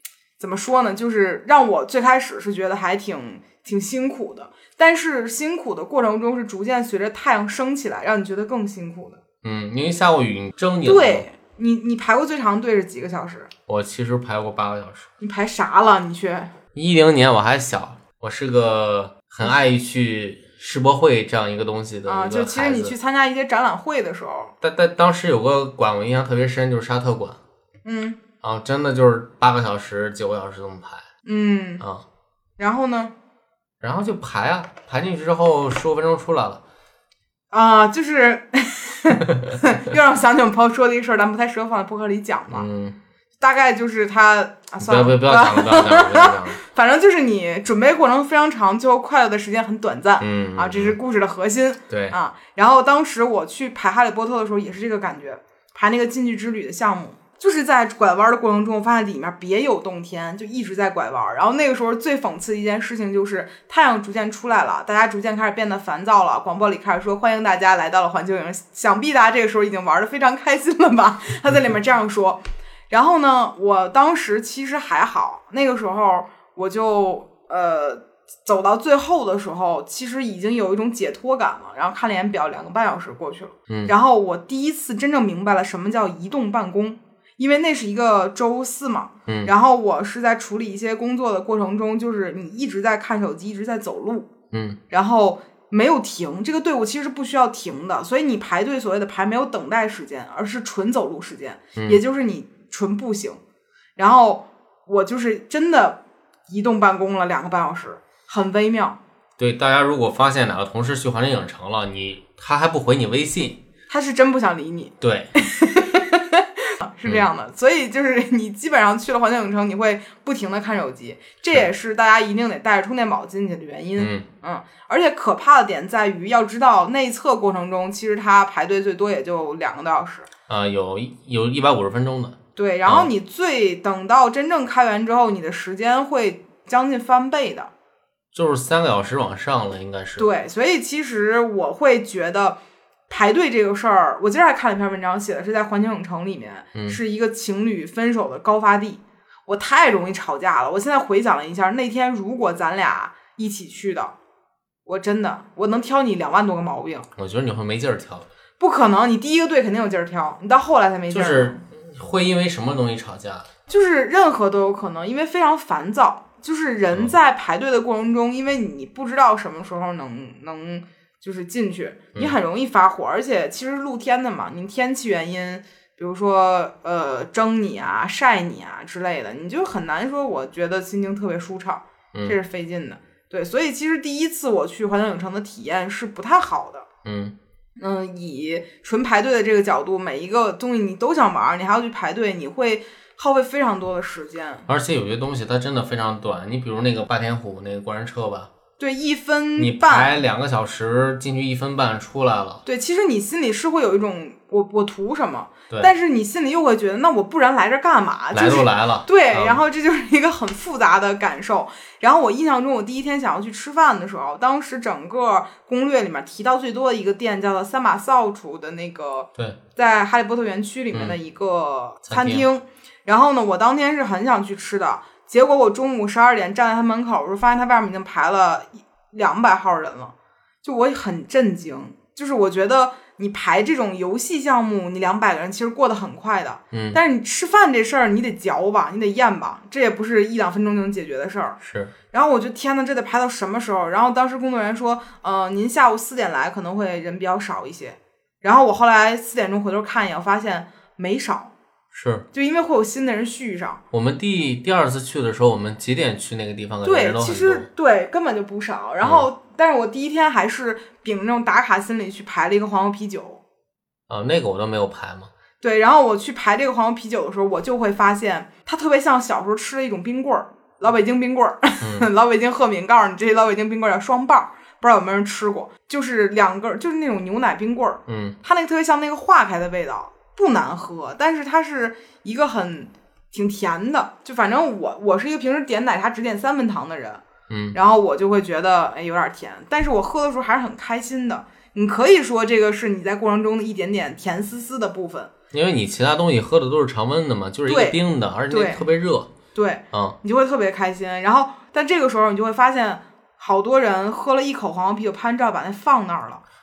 怎么说呢？就是让我最开始是觉得还挺挺辛苦的，但是辛苦的过程中是逐渐随着太阳升起来，让你觉得更辛苦的。嗯，因为下过雨，你狰狞。，对你，你排过最长队是几个小时？我其实排过八个小时。你排啥了？你去啊一零年我还小，我是个很爱去世博会这样一个东西的啊？一就个其实哎孩你子。去参加一些展览会的时候，但但当时有个馆我印象特别深，就是沙特馆嗯啊，真的就是八个小时、九个小时这么排嗯，啊，然后呢？然后就排啊，排进去之后十五分钟出来了。啊，就是 又让我想起我们朋友说的一个事儿，咱不太适合放在播客里讲嘛。嗯，大概就是他啊，不算要了，不要不要讲了，不要讲了，不 要讲了。反正就是你准备过程非常长，最后快乐的时间很短暂、嗯啊，这是故事的核心对，啊。然后当时我去排《哈利波特》的时候也是这个感觉，排那个禁忌之旅的项目，就是在拐弯的过程中，我发现里面别有洞天，就一直在拐弯。然后那个时候最讽刺的一件事情就是太阳逐渐出来了，大家逐渐开始变得烦躁了，广播里开始说欢迎大家来到了环球影，想必大家这个时候已经玩的非常开心了吧？ 他在里面这样说。然后呢，我当时其实还好，那个时候我就呃走到最后的时候，其实已经有一种解脱感了。然后看了一眼表，两个半小时过去了。嗯然后我第一次真正明白了什么叫移动办公，因为那是一个周四嘛。嗯然后我是在处理一些工作的过程中，就是你一直在看手机，一直在走路，嗯然后没有停。这个队伍其实是不需要停的，所以你排队所谓的排没有等待时间，而是纯走路时间，嗯也就是你纯步行。然后我就是真的移动办公了两个半小时，很微妙。对，大家如果发现哪个同事去环球影城了，你他还不回你微信，他是真不想理你，对，是这样的。 所以就是你基本上去了环球影城，你会不停的看手机，这也是大家一定得带着充电宝进去的原因。嗯嗯，而且可怕的点在于，要知道内测过程中，其实它排队最多也就两个多小时。啊，有有一百五十分钟的，对，然后你最等到真正开园之后，你的时间会将近翻倍的。就是三个小时往上了，应该是。对，所以其实我会觉得排队这个事儿，我今儿还看了一篇文章，写的是在环球影城里面，嗯是一个情侣分手的高发地。我太容易吵架了，我现在回想了一下，那天如果咱俩一起去的，我真的我能挑你两万多个毛病，我觉得你会没劲儿挑，不可能，你第一个队肯定有劲儿挑，你到后来才没劲就儿。是会因为什么东西吵架？就是任何都有可能，因为非常烦躁。就是人嗯在排队的过程中，因为你不知道什么时候能能就是进去，你很容易发火。而且其实露天的嘛，你天气原因，比如说呃蒸你啊、晒你啊之类的，你就很难说我觉得心情特别舒畅，嗯这是费劲的。对，所以其实第一次我去环球影城的体验是不太好的。嗯，嗯，以纯排队的这个角度，每一个东西你都想玩儿，你还要去排队，你会耗费非常多的时间。而且有些东西它真的非常短，你比如那个霸天虎那个过山车吧，对，一你分半。排两个小时进去一分半出来了，对，其实你心里是会有一种我我图什么，对，但是你心里又会觉得，那我不然来这儿干嘛？啊就来都是来了，对，嗯然后这就是一个很复杂的感受。然后我印象中，我第一天想要去吃饭的时候，当时整个攻略里面提到最多的一个店叫做三把扫帚的那个对，在哈利波特园区里面的一个嗯餐餐厅厅。然后呢，我当天是很想去吃的，结果我中午十二点站在他门口的时候，发现他外面已经排了两百号人了，就我很震惊。就是我觉得你排这种游戏项目，你两百个人其实过得很快的，嗯，但是你吃饭这事儿你得嚼吧，你得咽吧，这也不是一两分钟就能解决的事儿。是，然后我就天呐，这得排到什么时候？然后当时工作人员说，呃，您下午四点来可能会人比较少一些。然后我后来四点钟回头看一眼，我发现没少，是就因为会有新的人续上。我们第第二次去的时候，我们几点去那个地方？感觉对人，都其很多嗯实。对根本就不少。然后，但是我第一天还是秉着那种打卡心理去排了一个黄油啤酒。啊，那个我都没有排嘛。对，然后我去排这个黄油啤酒的时候，我就会发现它特别像小时候吃的一种冰棍儿，老北京冰棍儿， 老北京鹤敏告诉你，这些老北京冰棍儿叫双棒儿，不知道有没有人吃过，就是两根儿，就是那种牛奶冰棍儿，嗯，它那个特别像那个化开的味道，不难喝，但是它是一个很挺甜的，就反正我我是一个平时点奶茶只点三分糖的人，嗯，然后我就会觉得哎有点甜，但是我喝的时候还是很开心的。你可以说这个是你在过程中的一点点甜丝丝的部分，因为你其他东西喝的都是常温的嘛，就是一个对冰的，而且那对个特别热。对，嗯，你就会特别开心。然后，但这个时候你就会发现，好多人喝了一口黄油啤酒，拍完照把那放那儿了。